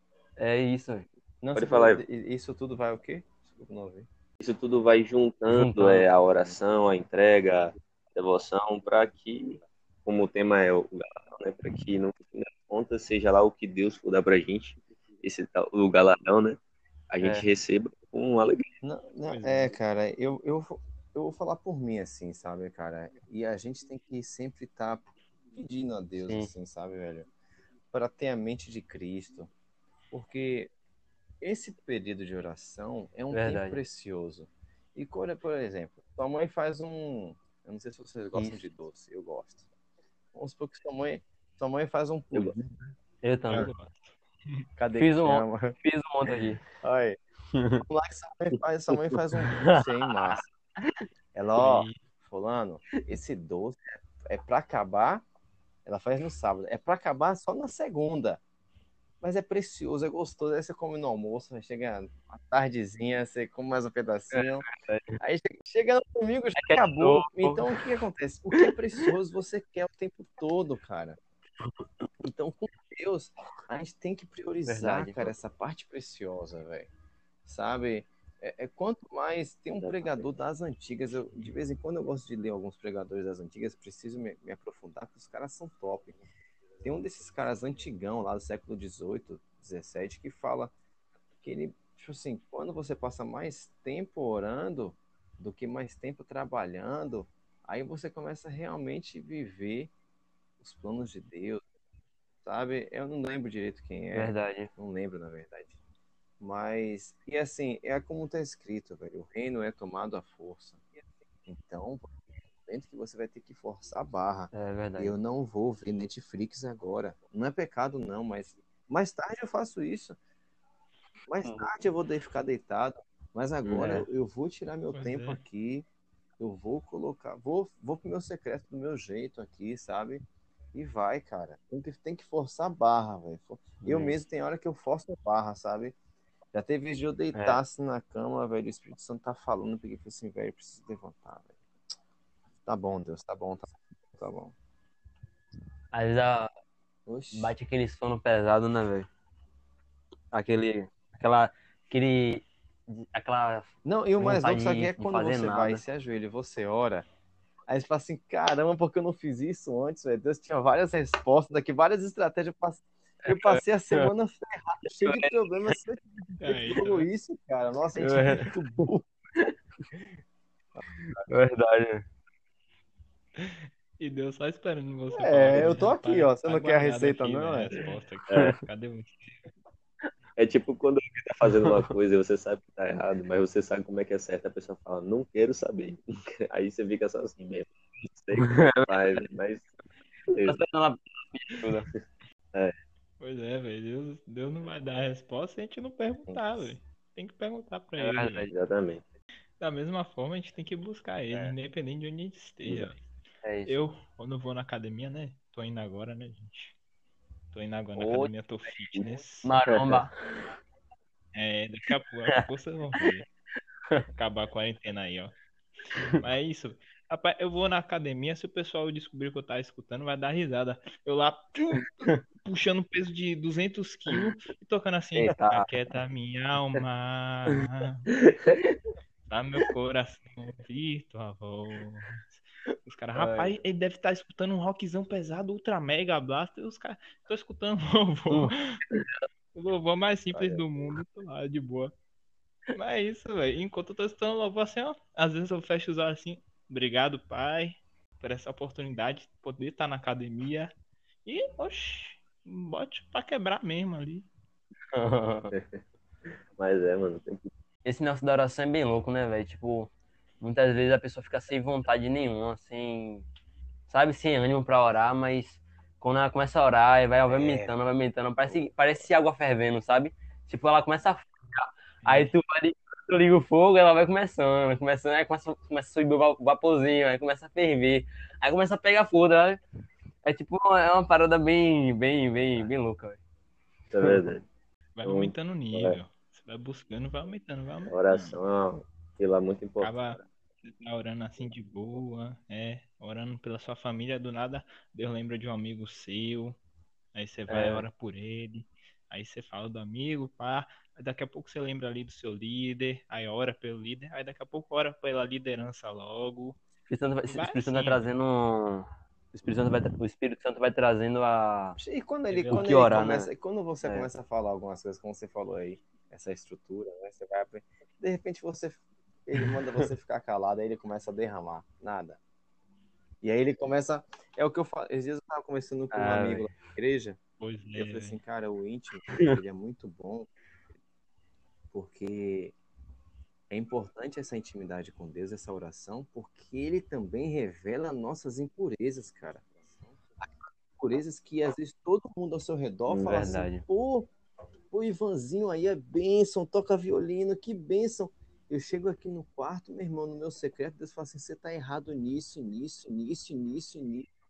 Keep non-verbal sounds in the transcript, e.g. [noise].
É isso, velho. Pode falar, falou de- Isso tudo vai o quê? Desculpa, não ouvi. Isso tudo vai juntando, Juntando. é, a oração, a entrega, a devoção, para que, como o tema é o galardão, né? Para que no fim das contas, seja lá o que Deus for dar pra gente, esse tal, o galardão, né? A gente É. receba com alegria. Não, não, é, é. cara, eu, eu, vou- eu vou falar por mim, assim, sabe, cara? E a gente tem que sempre estar pedindo a Deus, Sim. assim, sabe, velho? Para ter a mente de Cristo. Porque esse período de oração é um Verdade. tempo precioso. E, quando, por exemplo, sua mãe faz um. Eu não sei se vocês gostam Isso. de doce, eu gosto. Vamos supor que sua mãe, sua mãe faz um Eu pudim. Eu também. Cadê Fiz que um chama? Fiz um monte aqui. Olha, [laughs] vamos lá que sua mãe faz, sua mãe faz um [laughs] doce aí, massa. Ela, ó, fulano, esse doce é pra acabar, ela faz no sábado, é pra acabar só na segunda. Mas é precioso, é gostoso, aí você come no almoço, vai chegar a tardezinha, você come mais um pedacinho. Aí che- chega no domingo, já quer acabou. Então o que, que acontece? O que é precioso você quer o tempo todo, cara. Então, com Deus, a gente tem que priorizar, Verdade. cara, essa parte preciosa, velho. Sabe? É, é quanto mais tem um pregador das antigas, eu, de vez em quando eu gosto de ler alguns pregadores das antigas, preciso me, me aprofundar, porque os caras são top. Tem um desses caras antigão lá do século XVIII, XVII, que fala que ele, tipo assim, quando você passa mais tempo orando do que mais tempo trabalhando, aí você começa a realmente viver os planos de Deus, sabe? Eu não lembro direito quem é, Verdade. não lembro na verdade. Mas, e assim, é como está escrito, velho, o reino é tomado à força. Então, dentro que você vai ter que forçar a barra. É verdade. Eu não vou ver Netflix agora. Não é pecado, não, mas mais tarde eu faço isso. Mais Uhum. tarde eu vou de- ficar deitado. Mas agora É. eu, eu vou tirar meu Pois tempo é. aqui. Eu vou colocar. Vou, vou pro meu secreto do meu jeito aqui, sabe? E vai, cara. Tem que, tem que forçar a barra, velho. Eu É. mesmo tem hora que eu forço a barra, sabe? Já teve vez de eu É. deitar assim na cama, velho. O Espírito Santo tá falando, porque eu falei assim, velho, preciso levantar, velho. Tá bom, Deus, tá bom, tá bom. Tá bom. Às vezes a- Oxi. bate aquele sono pesado, né, velho? Aquele. Aquela. Aquele. Aquela. Não, e o mais louco, sabe que é quando você nada. vai e se ajoelha e você ora. Aí você fala assim, caramba, porque eu não fiz isso antes, velho? Deus tinha várias respostas daqui, várias estratégias. Passei, eu passei a semana ferrada, cheio de problemas. Se eu feito tá vendo? isso, cara, nossa, a gente é muito burro. [laughs] Verdade. E Deus só esperando você É, falar, eu tô aqui, ó. Você tá não quer a receita, aqui, não, né, é? a resposta aqui. É. Cadê o É tipo quando alguém tá fazendo uma coisa e você sabe que tá errado, mas você sabe como é que é certo, a pessoa fala, não quero saber. [laughs] Aí você fica só assim mesmo. Não sei [laughs] como faz, mas. Tá ela pedir ajuda. Pois é, velho. Deus, Deus não vai dar a resposta se a gente não perguntar, velho. Tem que perguntar pra É ele. velho. Exatamente. Da mesma forma, a gente tem que buscar ele, É. independente de onde a gente esteja. É isso. Eu, quando vou na academia, né? Tô indo agora, né, gente? Tô indo agora na Oi. academia, tô fitness. Maromba. [laughs] É, daqui a pouco, daqui a pouco vocês vão ver. Acabar a quarentena aí, ó. Mas é isso. Rapaz, eu vou na academia, se o pessoal descobrir que eu tava escutando, vai dar risada. Eu lá, puxando peso de 200 quilos e tocando assim, Eita. aquieta minha alma, dá meu coração ouvir tua voz. Os caras, rapaz, ele deve estar escutando um rockzão pesado, ultra mega blaster, os caras, tô escutando louvor. O louvor mais simples Olha. do mundo, tô lá, de boa. Mas é isso, velho. Enquanto eu tô escutando louvor assim, ó, às vezes eu fecho os olhos assim, obrigado, pai, por essa oportunidade de poder estar na academia. E, oxe, bote pra quebrar mesmo ali. [laughs] Mas é, mano. Tem que... Esse negócio da oração é bem louco, né, velho? Tipo, muitas vezes a pessoa fica sem vontade nenhuma, sem. Sabe, sem ânimo pra orar, mas quando ela começa a orar, aí vai aumentando, vai aumentando. Parece, parece água fervendo, sabe? Tipo, ela começa a ficar. Aí tu vai, tu liga o fogo, ela vai começando, vai começando, aí começa, começa a subir o va- vaporzinho, aí começa a ferver, aí começa a pegar fogo, né? É tipo, é uma parada bem, bem, bem, bem louca, velho. É verdade. Vai Então, aumentando o nível. Você vai buscando, vai aumentando, vai aumentando. oração é uma pila muito importante. Acaba você tá orando assim de boa, é, orando pela sua família, do nada Deus lembra de um amigo seu, aí você vai e É. ora por ele, aí você fala do amigo, pá, daqui a pouco você lembra ali do seu líder, aí ora pelo líder, aí daqui a pouco ora pela liderança logo. O Espírito Santo vai, Vai Espírito Santo vai assim, trazendo. um- O Espírito Santo vai, o Espírito Santo vai trazendo a. E quando ele, quando ele orar, começa, né? quando você É. começa a falar algumas coisas, como você falou aí, essa estrutura, né? Você vai aprender. De repente você ele manda você ficar [laughs] calado, aí ele começa a derramar. Nada. E aí ele começa. É o que eu falo. Esses dias eu tava conversando com um Ah, amigo lá na igreja. Pois E eu falei é, assim, cara, o íntimo ele é muito bom porque é importante essa intimidade com Deus, essa oração, porque ele também revela nossas impurezas, cara. Impurezas que às vezes todo mundo ao seu redor fala assim, Verdade. pô, o Ivanzinho aí é bênção, toca violino, que bênção. Eu chego aqui no quarto, meu irmão, no meu secreto, Deus fala assim, você tá errado nisso, nisso, nisso, nisso, nisso.